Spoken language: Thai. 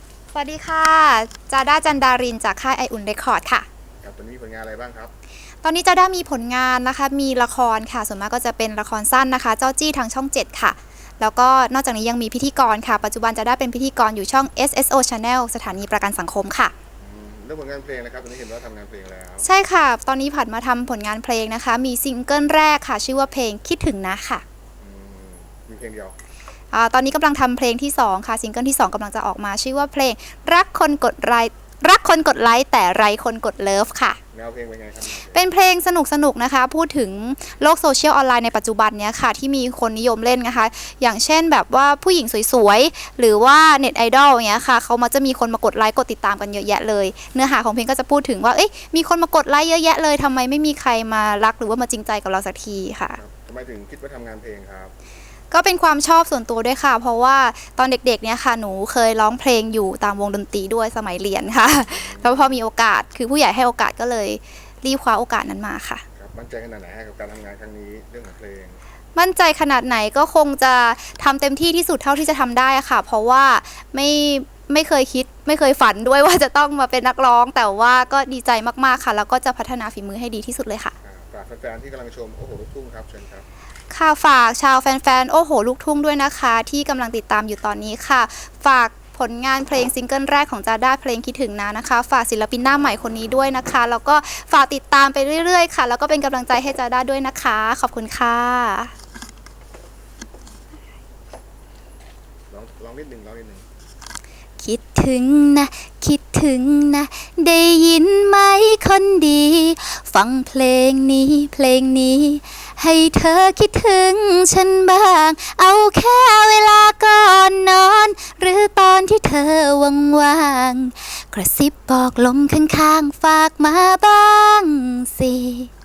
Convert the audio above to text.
สวัสดีค่ะ จาด้าจันดารินจากค่ายไออุ่นเรคคอร์ดค่ะ ครับตอนนี้มีผลงานอะไรบ้างครับ ตอนนี้จาด้ามีผลงานนะคะ มีละครค่ะ ส่วนมากก็จะเป็นละครสั้นนะคะ เจ้าจี้ทางช่อง 7 ค่ะ แล้วก็นอกจากนี้ยังมีพิธีกรค่ะ ปัจจุบันจาด้าเป็นพิธีกรอยู่ช่อง SSO Channel สถานีประกันสังคมค่ะอืมเรื่องผลงานเพลงนะครับตอนนี้เห็นว่าทำงานเพลงแล้ว ใช่ค่ะ ตอนนี้ผัดมาทำผลงานเพลงนะคะ มีซิงเกิลแรกค่ะ ชื่อว่าเพลงคิดถึงนะค่ะอืมมีเพลงเดียว อาตอนนี้กำลังทำเพลงที่ 2 ค่ะซิงเกิลที่ 2กำลังจะออกมาชื่อว่าเพลง รักคนกดไลค์รักคนกดไลค์แต่ไรคนกดเลิฟค่ะแนวเพลงเป็นไงครับแนวเพลงเป็นเพลงสนุกสนุกๆนะคะ พูดถึงโลกโซเชียลออนไลน์ในปัจจุบันเนี้ยค่ะ ที่มีคนนิยมเล่นนะคะ อย่างเช่นแบบว่าผู้หญิงสวยๆ หรือว่าเน็ตไอดอลอย่างเงี้ยค่ะ เขามักจะมีคนมากดไลค์กดติดตามกันเยอะแยะเลย เนื้อหาของเพลงก็จะพูดถึงว่า เอ๊ะมีคนมากดไลค์เยอะแยะเลยทำไมไม่มีใครมารักหรือว่ามาจริงใจกับเราสักทีค่ะครับทำไมถึงคิดว่าทำงานเพลงครับ ก็เป็นความชอบส่วนตัวด้วยค่ะ เพราะว่าตอนเด็กๆเนี่ยค่ะ หนูเคยร้องเพลงอยู่ตามวงดนตรีด้วยสมัยเรียนค่ะแล้วพอมีโอกาสคือผู้ใหญ่ให้โอกาสก็เลยรีบคว้าโอกาสนั้นมาค่ะ ครับมั่นใจขนาดไหนให้กับการทำงานครั้งนี้เรื่องของเพลง มั่นใจขนาดไหนก็คงจะทำเต็มที่ที่สุดเท่าที่จะทำได้อะค่ะ เพราะว่าไม่ไม่เคยคิดไม่เคยฝันด้วยว่าจะต้องมาเป็นนักร้อง แต่ว่าก็ดีใจมากๆค่ะ แล้วก็จะพัฒนาฝีมือให้ดีที่สุดเลยค่ะ อ่าฝากแฟนๆที่กำลังชมโอ้โหลูกทุ่งครับเชิญครับ ค่ะ ฝากชาวแฟนๆ โอ้โห ลูกทุ่งด้วยนะคะ ที่กำลังติดตามอยู่ตอนนี้ค่ะ ฝากผลงานเพลงซิงเกิลแรกของจาด้าเพลงคิดถึงนะนะคะ ฝากศิลปินหน้าใหม่คนนี้ด้วยนะคะ แล้วก็ฝากติดตามไปเรื่อยๆ ค่ะ แล้วก็เป็นกำลังใจให้จาด้าด้วยนะคะ ขอบคุณค่ะ ลองลองนิดหนึ่งลองนิดหนึ่ง ถึงนะ คิดถึงนะ ได้ยินไหมคนดี ฟังเพลงนี้เพลงนี้ ให้เธอคิดถึงฉันบ้าง เอาแค่เวลาก่อนนอน หรือตอนที่เธอว่างๆกระซิบบอกลมข้างๆ ฝากมาบ้างสิ